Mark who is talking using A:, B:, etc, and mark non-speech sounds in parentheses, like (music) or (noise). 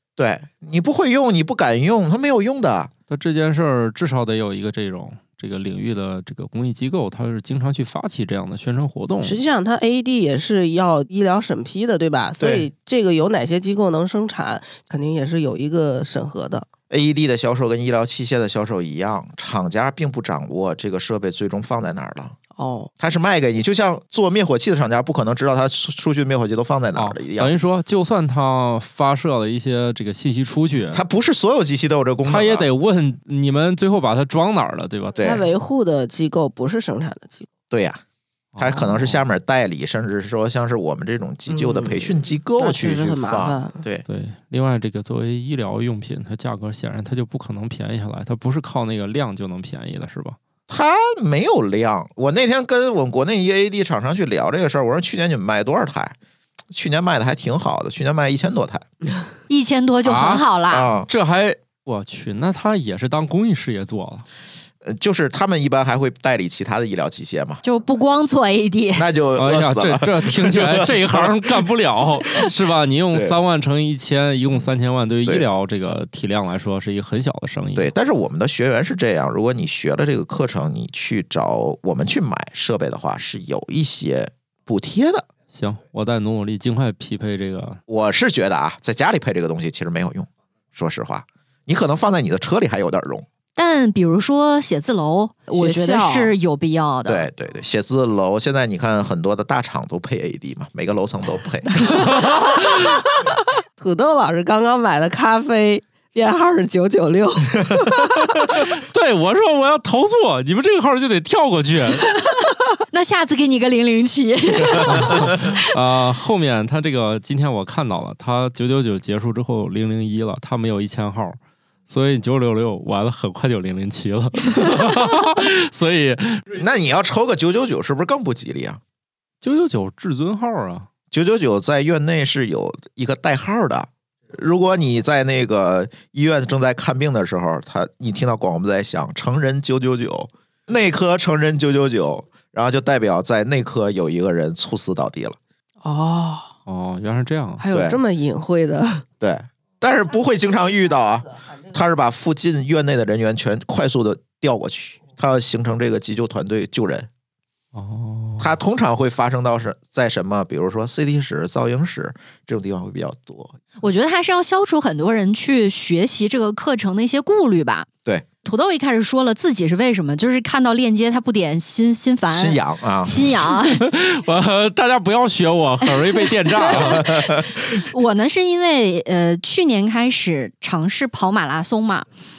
A: 对你不会用，你不敢用，它没有用的。
B: 但这件事儿至少得有一个这种这个领域的这个公益机构，它是经常去发起这样的宣传活动。
C: 实际上，它 AED 也是要医疗审批的，对吧？所以这个有哪些机构能生产，肯定也是有一个审核的。
A: AED E 的销售跟医疗器械的销售一样，厂家并不掌握这个设备最终放在哪儿了。
C: 哦，
A: 它是卖给你，就像做灭火器的厂家不可能知道它数数据灭火器都放在哪
B: 啊
A: 儿了一，样
B: 等。于说，就算他发射了一些这个信息出去，
A: 它不是所有机器都有这功能、啊，
B: 他也得问你们最后把它装哪儿了，对吧？
A: 对
C: 它维护的机构不是生产的机构。
A: 对呀、它
B: 哦
A: 可能是下面代理，甚至是说像是我们这种急救的培训机构
C: 哦那
A: 去
C: 确实
A: 去
C: 很麻
A: 放。
C: 烦。
A: 对，
B: 对，另外这个作为医疗用品，它价格显然它就不可能便宜下来，它不是靠那个量就能便宜的，是吧？
A: 它没有量。我那天跟我们国内一个 AD 厂商去聊这个事儿，我说去年你们卖多少台？去年卖的还挺好的，去年卖一千多台
D: 一千多就很好啦。
A: 啊、
B: 这还我去，那它也是当公益事业做了，
A: 呃就是他们一般还会代理其他的医疗器械嘛，
D: 就不光做 AD，
A: 那就
B: 哎
A: (laughs)
B: 呀，
A: 饿死
B: 这
A: 了。
B: 这听起
A: (laughs)
B: 来这一行干不了，是吧？你用
A: 对
B: 三万乘以一千，一共三千万，对于医
A: 对
B: 疗这个体量来说是一个很小的生意。
A: 对，但是我们的学员是这样，如果你学了这个课程，你去找我们去买设备的话，是有一些补贴的。
B: 行，我再努努力，尽快匹配这个。
A: 我是觉得啊，在家里配这个东西其实没有用，说实话，你可能放在你的车里还有点用。
D: 但比如说写字楼，我觉得
C: 学校
D: 是有必要的。
A: 对对对，写字楼现在你看很多的大厂都配 AED 嘛，每个楼层都配。
C: 土豆老师刚刚买的咖啡编号是九九六， (laughs)
B: 对，我说我要投诉，你们这个号就得跳过去。
D: (laughs)
B: (laughs)
D: 那下次给你个零零七，
B: 啊、后面他这个今天我看到了，他九九九结束之后零零一了，他没有一千号，所以九六六完了很快就零零七了， (laughs) 所以
A: 那你要抽个九九九，是不是更不吉利啊？
B: 九九九至尊号啊，
A: 九九九在院内是有一个代号的。如果你在那个医院正在看病的时候，他你听到广播在响“成人九九九”，内科成人九九九，然后就代表在内科有一个人猝死倒地了。
C: 哦，
B: 哦，原来是这样啊，
C: 还有
A: 对
C: 这么隐晦的，
A: 对，但是不会经常遇到啊。他是把附近院内的人员全快速的调过去，他要形成这个急救团队救人。
B: 哦，
A: 它通常会发生到是在什么，比如说 CT 室、造影室这种地方会比较多。
D: 我觉得还是要消除很多人去学习这个课程的一些顾虑吧。
A: 对，
D: 土豆一开始说了自己是为什么，就是看到链接他不点心心烦
A: 心痒啊，
D: 心 (laughs) 痒。
B: 我大家不要学我，很容易被电啊炸。
D: 我呢是因为呃去年开始尝试跑马拉松嘛。